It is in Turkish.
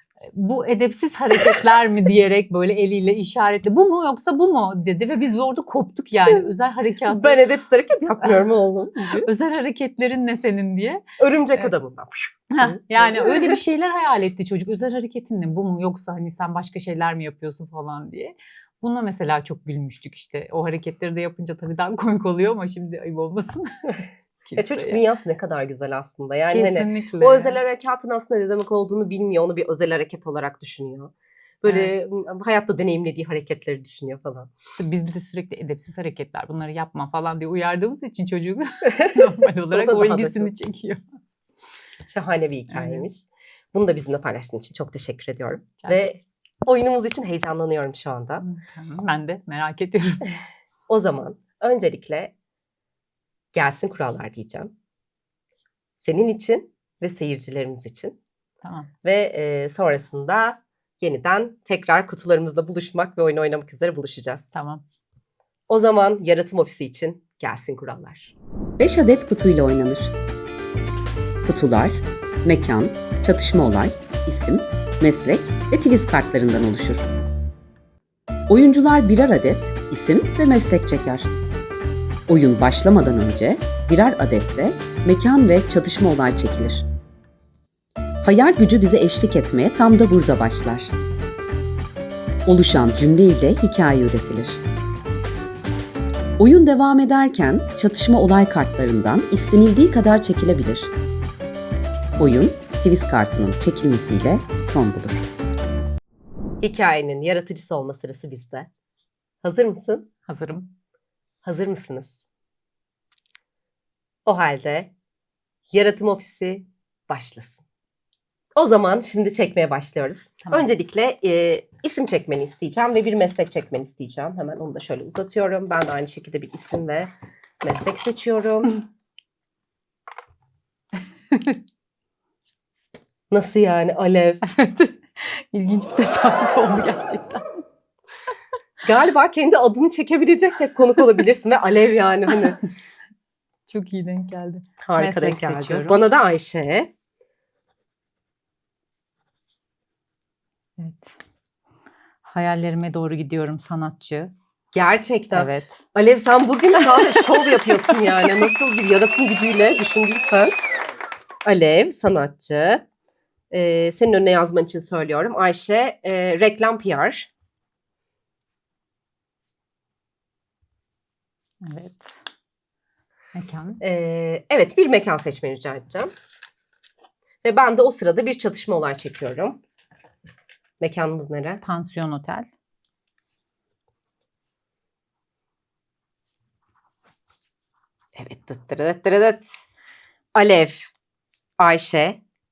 "E, Bu edepsiz hareketler mi diyerek böyle eliyle işaretle bu mu yoksa bu mu dedi ve biz orada koptuk yani özel harekat Ben edepsiz hareket yapmıyorum oğlum. özel hareketlerin ne senin diye. Örümcek adamım ben. Heh, yani öyle bir şeyler hayal etti çocuk. Özel hareketin ne bu mu yoksa hani sen başka şeyler mi yapıyorsun falan diye. Buna mesela çok gülmüştük işte. O hareketleri de yapınca tabii daha komik oluyor ama şimdi ayıp olmasın. Ya çocuk Kimseye. dünyası ne kadar güzel aslında. Yani hani Kesinlikle. o özel harekatın aslında ne demek olduğunu bilmiyor. Onu bir özel hareket olarak düşünüyor. Böyle m, hayatta deneyimlediği hareketleri düşünüyor falan. Bizde de sürekli edepsiz hareketler bunları yapma falan diye uyardığımız için çocuğu normal olarak o ilgisini çekiyor. Şahane bir hikayeymiş. Bunu da bizimle paylaştığın için çok teşekkür ediyorum. Ve oyunumuz için heyecanlanıyorum şu anda. Ben de merak ediyorum. O zaman öncelikle gelsin kurallar diyeceğim. Senin için ve seyircilerimiz için. tamam. Ve e, sonrasında yeniden tekrar kutularımızla buluşmak ve oyun oynamak üzere buluşacağız. Tamam. O zaman yaratım ofisi için gelsin kurallar. 5 adet kutuyla oynanır. Kutular, mekan, çatışma olay, isim, meslek ve twiz kartlarından oluşur. Oyuncular birer adet isim ve meslek çeker. Oyun başlamadan önce birer adet de mekan ve çatışma olay çekilir. Hayal gücü bize eşlik etmeye tam da burada başlar. Oluşan cümle ile hikaye üretilir. Oyun devam ederken çatışma olay kartlarından istenildiği kadar çekilebilir. Oyun, twist kartının çekilmesiyle son bulur. Hikayenin yaratıcısı olma sırası bizde. Hazır mısın? Hazırım. Hazır mısınız? O halde yaratım ofisi başlasın. O zaman şimdi çekmeye başlıyoruz. Tamam. Öncelikle e, isim çekmeni isteyeceğim ve bir meslek çekmeni isteyeceğim. Hemen onu da şöyle uzatıyorum. Ben de aynı şekilde bir isim ve meslek seçiyorum. Nasıl yani Alev? İlginç bir tesadüf oldu gerçekten. Galiba kendi adını çekebilecek tek konuk olabilirsin ve Alev yani hani Çok iyi denk geldi. harika Meslek denk geldi. seçiyorum. Bana da Ayşe. Evet. Hayallerime doğru gidiyorum sanatçı. Gerçekten. Evet. Alev sen bugün daha şov yapıyorsun yani. Nasıl bir yaratım gücüyle düşündüysen. Alev sanatçı. Ee, senin önüne yazman için söylüyorum. Ayşe e, reklam PR. Evet. Mekan. Ee, evet bir mekan seçmeni rica edeceğim. Ve ben de o sırada bir çatışma olay çekiyorum. Mekanımız nere? Pansiyon otel. Evet. Dıt dırıdıt dırıdıt. Alev, Ayşe,